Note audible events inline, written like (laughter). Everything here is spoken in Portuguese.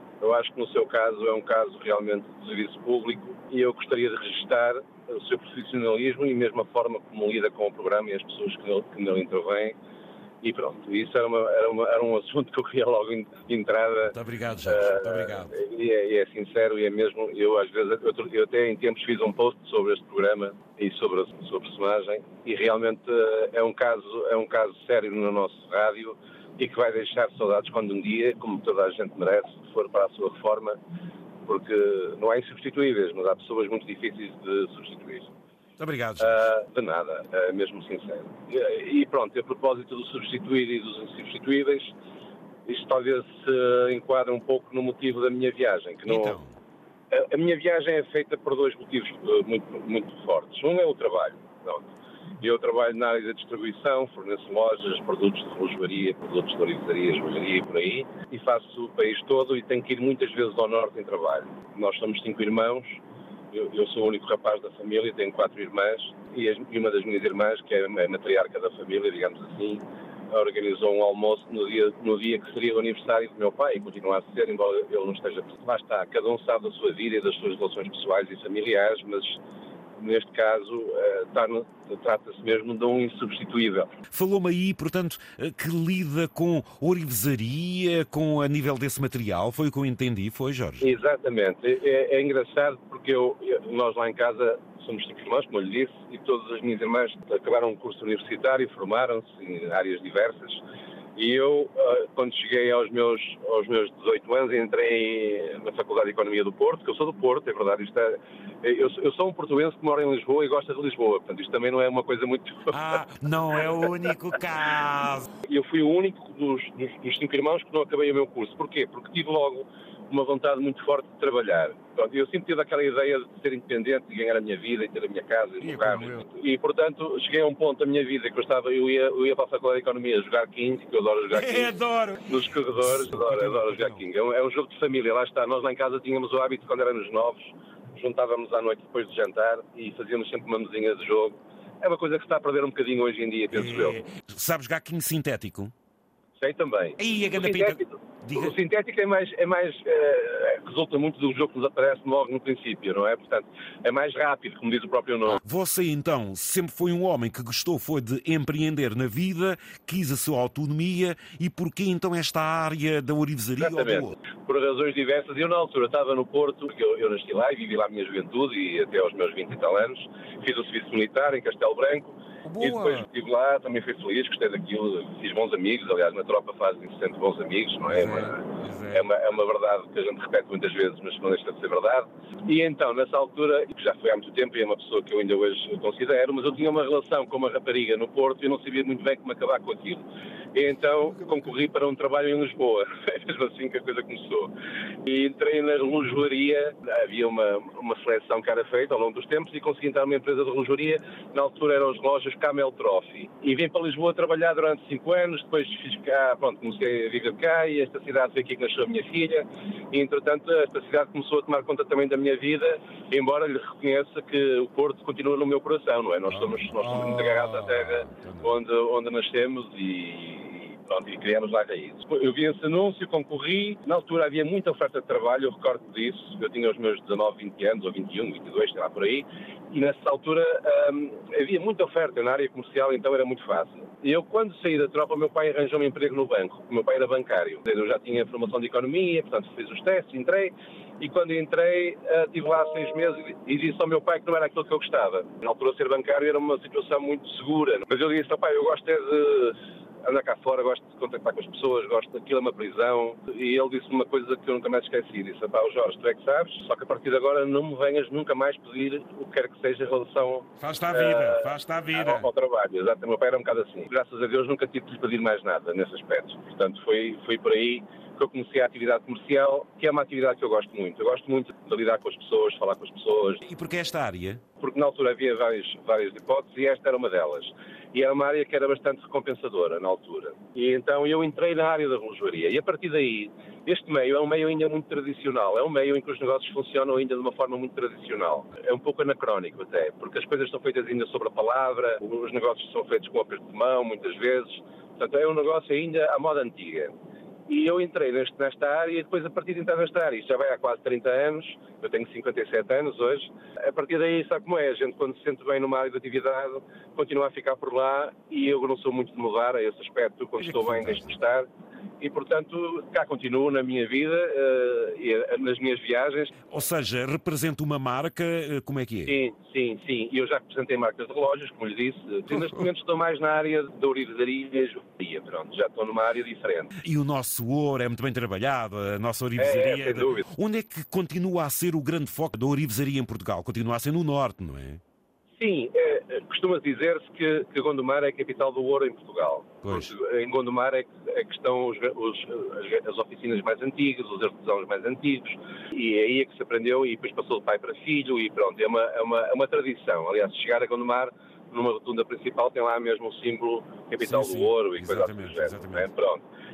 eu acho que no seu caso é um caso realmente de serviço público e eu gostaria de registrar o seu profissionalismo e mesmo a forma como lida com o programa e as pessoas que nele, que nele intervêm. E pronto, isso era, uma, era, uma, era, um assunto que eu queria logo de entrada. Muito obrigado, Jorge. Uh, Muito obrigado. E é, e é, sincero e é mesmo. Eu, às vezes, eu, eu, até em tempos fiz um post sobre este programa e sobre a sua personagem, e realmente uh, é, um caso, é um caso sério no nosso rádio e que vai deixar saudades quando um dia, como toda a gente merece, for para a sua reforma, porque não há insubstituíveis, mas há pessoas muito difíceis de substituir. Muito obrigado. Uh, de nada, uh, mesmo sincero. E, e, pronto, a propósito do substituir e dos insubstituíveis, isto talvez se enquadre um pouco no motivo da minha viagem. Que não, então? a, a, minha viagem é feita por dois motivos uh, muito, muito fortes. Um é o trabalho. Pronto. Eu trabalho na área da distribuição, forneço lojas, produtos de relojoaria, produtos de orivesaria, joalharia e por aí, e faço o país todo e tenho que ir muitas vezes ao norte em trabalho. Nós somos cinco irmãos, eu, eu sou o único rapaz da família, tenho quatro irmãs, e, as, e uma das minhas irmãs, que é a matriarca da família, digamos assim, organizou um almoço no dia, no dia que seria o aniversário do meu pai e continua a ser, embora ele não esteja. Lá está, cada um sabe da sua vida e das suas relações pessoais e familiares, mas neste caso, eh, trata-se mesmo de um insubstituível. Falou-me aí, portanto, eh, que lida com orivesaria, com a nível desse material, foi o que eu entendi, foi, Jorge? Exatamente. É, é engraçado porque eu, nós lá em casa somos cinco irmãos, como eu lhe disse, e todas as minhas irmãs acabaram um curso universitário, formaram-se em áreas diversas e eu, ah, quando cheguei aos meus, aos meus 18 anos, entrei na Faculdade de Economia do Porto, que eu sou do Porto, é verdade. Isto é, eu, eu sou um português que mora em Lisboa e gosta de Lisboa, portanto, isto também não é uma coisa muito. (laughs) Ah, não é o único caso. Eu fui o único dos, dos, dos cinco irmãos que não acabei o meu curso. Porquê? Porque tive logo uma vontade muito forte de trabalhar. Pronto, eu sempre tive aquela ideia de ser independente, de ganhar a minha vida e ter a minha casa e lugar. E, portanto, cheguei a um ponto da minha vida que eu estava, eu ia, eu ia para a Faculdade de Economia jogar King, que eu adoro jogar (laughs) King. Eu adoro! Nos corredores, adoro, adoro jogar King. É um, é um jogo de família, lá está. Nós lá em casa tínhamos o hábito, quando éramos novos, juntávamos à noite depois de jantar e fazíamos sempre uma mesinha de jogo. É uma coisa que se está a perder um bocadinho hoje em dia, penso é... eu. Sabes jogar King sintético? Sei também. E a grande pinta... Diga... O sintético é mais, é mais uh, resulta muito do jogo que nos aparece logo no princípio, não é? Portanto, é mais rápido, como diz o próprio nome. Você então sempre foi um homem que gostou foi de empreender na vida, quis a sua autonomia e porquê então esta área da orivesaria Exatamente. ou do Por razões diversas. Eu na altura estava no Porto, eu, eu nasci lá e vivi lá a minha juventude e até aos meus 20 e tal anos. Fiz o serviço militar em Castelo Branco Boa. E depois estive lá, também fui feliz, gostei daquilo, fiz bons amigos, aliás, na tropa fazem sempre bons amigos, não é? É, é. é, uma, é uma verdade que a gente repete muitas vezes, mas não deixa de ser verdade. E então, nessa altura, que já foi há muito tempo e é uma pessoa que eu ainda hoje considero, mas eu tinha uma relação com uma rapariga no Porto e não sabia muito bem como acabar com aquilo. E então concorri para um trabalho em Lisboa, (laughs) é mesmo assim que a coisa começou. E entrei na relojoaria, havia uma, uma seleção que era feita ao longo dos tempos e consegui entrar numa empresa de relojoaria, na altura eram as lojas Camel Trophy. E vim para Lisboa trabalhar durante cinco anos, depois fiz cá, pronto, comecei a viver cá e esta cidade foi aqui que nasceu a minha filha. E entretanto esta cidade começou a tomar conta também da minha vida, embora lhe reconheça que o Porto continua no meu coração, não é? Nós somos, nós somos muito agarrados à terra onde, onde nascemos e pronto, e criamos lá raízes. Eu vi esse anúncio, concorri, na altura havia muita oferta de trabalho, eu recordo disso, eu tinha os meus 19, 20 anos, ou 21, 22, sei lá por aí, e nessa altura hum, havia muita oferta na área comercial, então era muito fácil. Eu, quando saí da tropa, meu pai arranjou-me emprego no banco, o meu pai era bancário, eu já tinha formação de economia, portanto fiz os testes, entrei, e quando entrei, uh, estive lá seis meses e disse ao meu pai que não era aquilo que eu gostava. Na altura, ser bancário era uma situação muito segura, mas eu disse ao pai, eu gosto é de anda cá fora, gosto de contactar com as pessoas, gosto daquilo, é uma prisão. E ele disse uma coisa que eu nunca mais esqueci. Disse, pá, Jorge, tu é que sabes, só que a partir de agora não me venhas nunca mais pedir o que quer que seja em relação... Faz-te a vida, uh, faz-te a vida. Ao, ao trabalho, exato. O meu pai era um bocado assim. Graças a Deus nunca tive de lhe pedir mais nada nesse aspecto. Portanto, foi, foi por aí que eu comecei a atividade comercial, que é uma atividade que eu gosto muito. Eu gosto muito de lidar com as pessoas, de falar com as pessoas. E porquê esta área? Porque na altura havia várias, várias hipóteses e esta era uma delas. E era uma área que era bastante recompensadora na altura. E então eu entrei na área da relojoaria e a partir daí, este meio é um meio ainda muito tradicional, é um meio em que os negócios funcionam ainda de uma forma muito tradicional. É um pouco anacrónico até, porque as coisas são feitas ainda sobre a palavra, os negócios são feitos com aperto de mão, muitas vezes. Portanto, é um negócio ainda à moda antiga. E eu entrei neste, nesta área e depois a partir de entrar nesta área, isto já vai há quase 30 anos, eu tenho 57 anos hoje, a partir daí sabe como é, a gente quando se sente bem numa área de atividade continua a ficar por lá e eu não sou muito de mudar a esse aspecto, quando estou bem deixo de estar e, portanto, cá continuo na minha vida uh, e eh, nas minhas viagens. Ou seja, representa uma marca, eh, como é que é? Sim, sim, sim. Eu já representei marcas de relógios, como lhe disse. (laughs) Neste momento estou mais na área da orivesaria e joalheria, pronto, já estou numa área diferente. E o nosso ouro é muito bem trabalhado, a nossa orivesaria... É, sem dúvida. Onde é que continua a ser o grande foco da orivesaria em Portugal? Continua a ser no Norte, não é? Sim, é, costuma dizer-se que, que, Gondomar é a capital do ouro em Portugal. Pois. Em Gondomar é que, é que estão os, os, as oficinas mais antigas, os artesãos mais antigos, e é aí é que se aprendeu e depois passou de pai para filho e pronto, é uma, é uma, é uma tradição. Aliás, chegar a Gondomar, numa rotunda principal tem lá mesmo o símbolo capital sim, sim. do ouro e coisas assim do género. Né? Pronto.